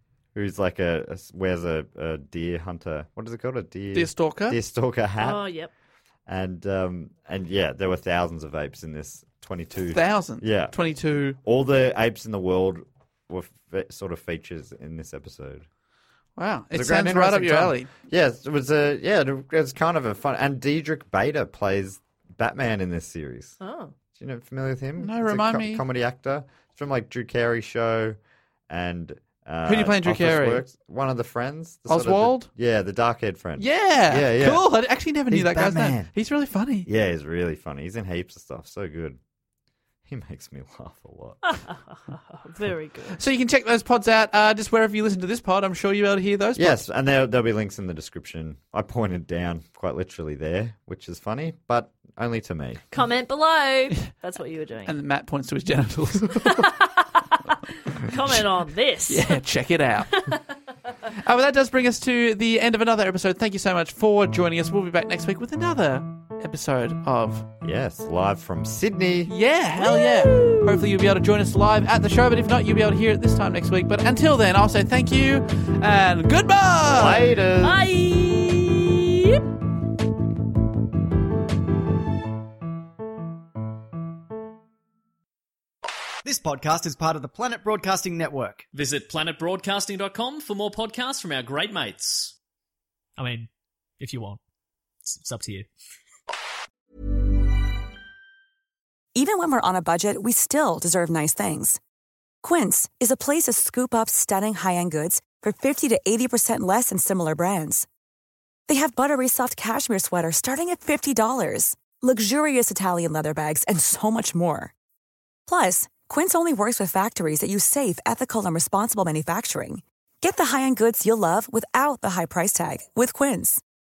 who's like a, a s- wears a, a deer hunter. What is it called? A deer, Dear Stalker. deer stalker hat. oh, yep. And um, and yeah, there were thousands of apes in this twenty two. Thousand. Yeah. 22. All the apes in the world were fe- sort of features in this episode. Wow, it was a grand, sounds right up interesting your time. alley. Yes, it was a yeah. It was kind of a fun. And Diedrich Bader plays Batman in this series. Oh. Do you know familiar with him? No, He's a remind me. Comedy actor. He's from like Drew Carey show, and uh, Who do you play in Drew Office Carey? Works. One of the friends, the sort of the- Oswald? yeah, the dark haired friend. Yeah, yeah, yeah. Cool. I actually never knew He's that guy's name. Batman. He's really funny. Yeah, he's really funny. He's in heaps of stuff. So good. He makes me laugh a lot. Very good. So you can check those pods out uh, just wherever you listen to this pod. I'm sure you'll be able to hear those. Yes, and there, there'll be links in the description. I pointed down quite literally there, which is funny, but only to me. Comment below. That's what you were doing. pods. And Matt points to his genitals. Comment on this. yeah, check it out. Uh, well, that does bring us to the end of another episode. Thank you so much for joining us. We'll be back next week with another episode of Yes, live from Sydney. Mm. Yeah, hell yeah. Hopefully, you'll be able to join us live at the show, but if not, you'll be able to hear it this time next week. But until then, I'll say thank you and goodbye. Later. Bye. This podcast is part of the Planet Broadcasting Network. Visit planetbroadcasting.com for more podcasts from our great mates. I mean, if you want, it's, it's up to you. Even when we're on a budget, we still deserve nice things. Quince is a place to scoop up stunning high-end goods for 50 to 80% less than similar brands. They have buttery soft cashmere sweaters starting at $50, luxurious Italian leather bags, and so much more. Plus, Quince only works with factories that use safe, ethical, and responsible manufacturing. Get the high-end goods you'll love without the high price tag with Quince.